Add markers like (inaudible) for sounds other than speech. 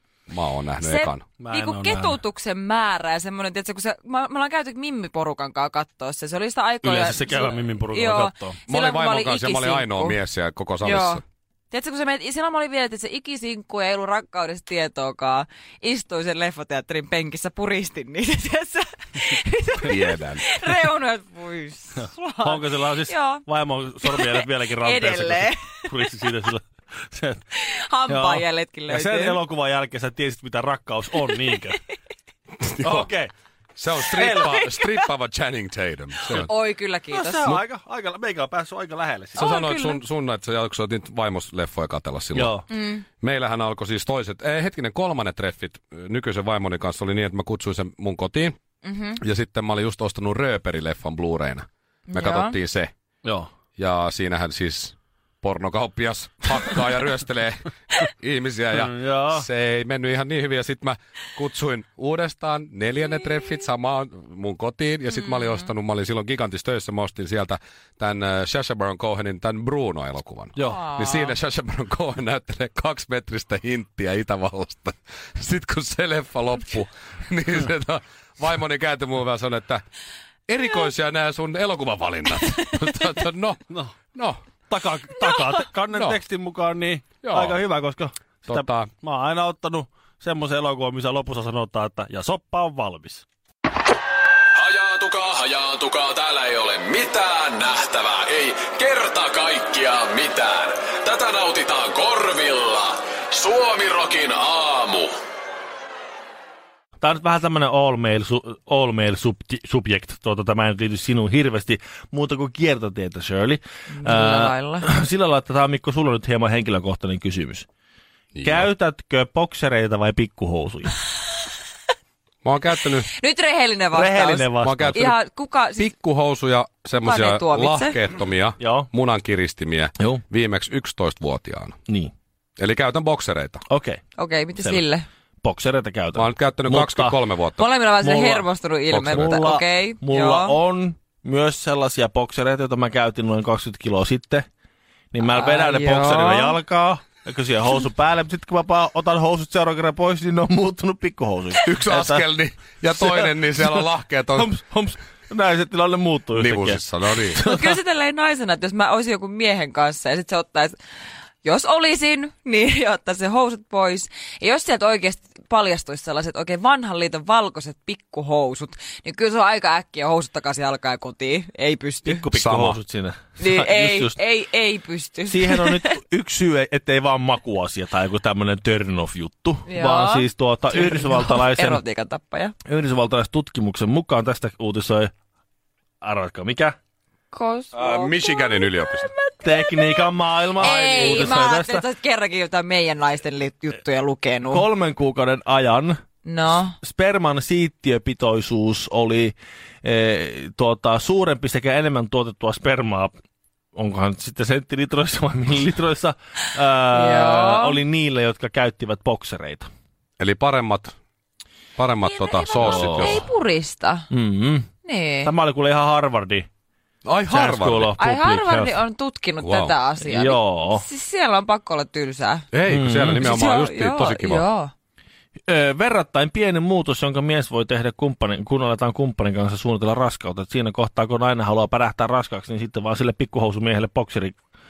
mä oon nähnyt se ekan. Mä en niinku oo ketutuksen määrä ja semmoinen, tiedätkö, kun se, mä, me ollaan käyty mimmiporukan kanssa katsoa se. Se oli sitä aikoja. Yleensä se käydä silloin- Mimmin porukan Joo. kattoo. Mä olin Silloin, kun vaimon kanssa ja mä olin ainoa ikisinkku. mies siellä koko Joo. salissa. Tiedätkö, kun se menet, silloin mä olin vielä, että se ikisinkku ja ei ollut rakkaudesta tietoakaan. Istuin sen leffateatterin penkissä, puristin niitä, (laughs) tiedätkö? Tiedän. Reunat pois. Onko sillä on siis Joo. vaimon sormijäljet vieläkin ranteessa? kun Edelleen. se Puristi siitä sillä. Se, Hampaanjäljetkin ja löytyy. sen elokuvan jälkeen sä tiesit, mitä rakkaus on, (laughs) niinkö? Okei. Se on strippa, strippaava Channing Tatum. Se on. Oi, kyllä No, kiitos. se on aika, aika, meikä on päässyt aika lähelle. sitä. Sä On sanoit kyllä. sun, sun, että sä jaksoit niitä vaimosleffoja katella silloin. Joo. Mm. Meillähän alkoi siis toiset, ei, hetkinen, kolmannet treffit nykyisen vaimoni kanssa oli niin, että mä kutsuin sen mun kotiin. Mm-hmm. Ja sitten mä olin just ostanut Rööperi-leffan Blu-rayna. Me Joo. katsottiin se. Joo. Ja siinähän siis pornokauppias hakkaa ja ryöstelee ihmisiä ja Mm, joo. se ei mennyt ihan niin hyvin. Ja sitten mä kutsuin uudestaan neljännet treffit samaan mun kotiin ja sitten mä Mm. olin ostanut, mä olin silloin gigantissa töissä, mä ostin sieltä tämän äh, Sacha Baron Cohenin tämän Bruno-elokuvan. Joo. Niin siinä Sacha Baron Cohen näyttelee kaksi metristä hinttiä Itävallasta. (laughs) Sitten kun se leffa loppui, (laughs) niin se, no, vaimoni kääntyi muun vähän ja sanoi, että erikoisia nämä sun (laughs) elokuvavalinnat. Mutta, että no, No. no. Taka, takaa. te- Kannen No. tekstin mukaan niin Joo. aika hyvä, koska sitä, Tota. mä oon aina ottanut semmoisen elokuvan, missä lopussa sanotaan, että ja soppa on valmis. Hajaantukaa, hajaantukaa, täällä ei ole mitään nähtävää, ei kerta kaikkiaan mitään. Tätä nautitaan korvilla. Suomirokin aamu. Tämä on nyt vähän tämmöinen all male, su- all male subti- subject. Tuota, tämä ei nyt liity sinuun hirveästi muuta kuin kiertotietä, Shirley. Millä lailla? (clears throat) Sillä lailla, että tämä on Mikko, sulla on nyt hieman henkilökohtainen kysymys. Käytätkö boksereita vai pikkuhousuja? Mä oon käyttänyt, Nyt rehellinen vastaus. Rehellinen mä vastaus. oon käyttänyt Ihan kuka, siis pikkuhousuja, semmoisia ne tuomitse? lahkeettomia Joo. munankiristimiä Joo. viimeksi 11-vuotiaana. Niin. Eli käytän boksereita. Okei. Okay. Okei, mitä Selvä. sille? Boksereita käytän. Mä oon nyt käyttänyt Mutta- 23 vuotta. Molemmilla on vähän Mulla- hermostunut ilme, Onks mutta mulla, okei. mulla joo. on myös sellaisia boksereita, joita mä käytin noin 20 kiloa sitten. Niin mä Aa, vedän ne joo. bokserilla jalkaa ja kun siihen housu päälle. Sitten kun mä pa- otan housut seuraavan kerran pois, niin ne on muuttunut pikkuhousuiksi. Yksi Että- askel (laughs) niin, ja toinen, niin siellä on lahkeet on Homs, homs. Näin se tilanne muuttuu yhtäkkiä. nivusissa. No niin. Mutta kyllä se tälleen naisena, että jos mä olisin joku miehen kanssa ja sitten se ottaisi, jos olisin, niin (laughs) ottaisi se housut pois. Ja jos sieltä oikeasti paljastuisi sellaiset oikein vanhan liiton valkoiset pikkuhousut, niin kyllä se on aika äkkiä housut takaisin alkaa kotiin. Ei pysty. Pikku (laughs) pikkuhousut siinä. niin, (laughs) Just, ei, just. ei, ei pysty. (laughs) Siihen on nyt yksi syy, ettei vaan makuasia tai joku tämmöinen turn off juttu, Joo. vaan siis tuota yhdysvaltalaisen No, Erotiikan tappaja. Yhdysvaltalaisen tutkimuksen mukaan tästä uutisoi, arvatkaa mikä? Kosmo. Äh, Michiganin yliopisto. Tekniikan maailma ei, uutisoi mä ajattelin, että tästä. sä oot kerrankin jotain meidän naisten li- juttuja lukenut. Kolmen kuukauden ajan no. sperman siittiöpitoisuus oli e, tuota, suurempi sekä enemmän tuotettua spermaa, onkohan nyt sitten senttilitroissa vai (laughs) millilitroissa, ää, Joo. oli niillä, jotka käyttivät boksereita. Eli paremmat, Niin, paremmat tota, soosit. varmaan- ei, ei Jos... purista. Mm-hmm. Niin. Tämä oli kuule ihan Harvardi. Ai harva. Ai Harvardi on tutkinut Wow. wow. tätä asiaa. Joo. Siis siellä on pakko olla tylsää. Ei, kun siellä Siis nimenomaan joo, just niin, joo, tosi kiva. Joo. Ö, verrattain pieni muutos, jonka mies voi tehdä kumppanin, kun aletaan kumppanin kanssa suunnitella raskautta. Et siinä kohtaa, kun nainen haluaa pärähtää raskaaksi, niin sitten vaan sille pikkuhousumiehelle bokseri,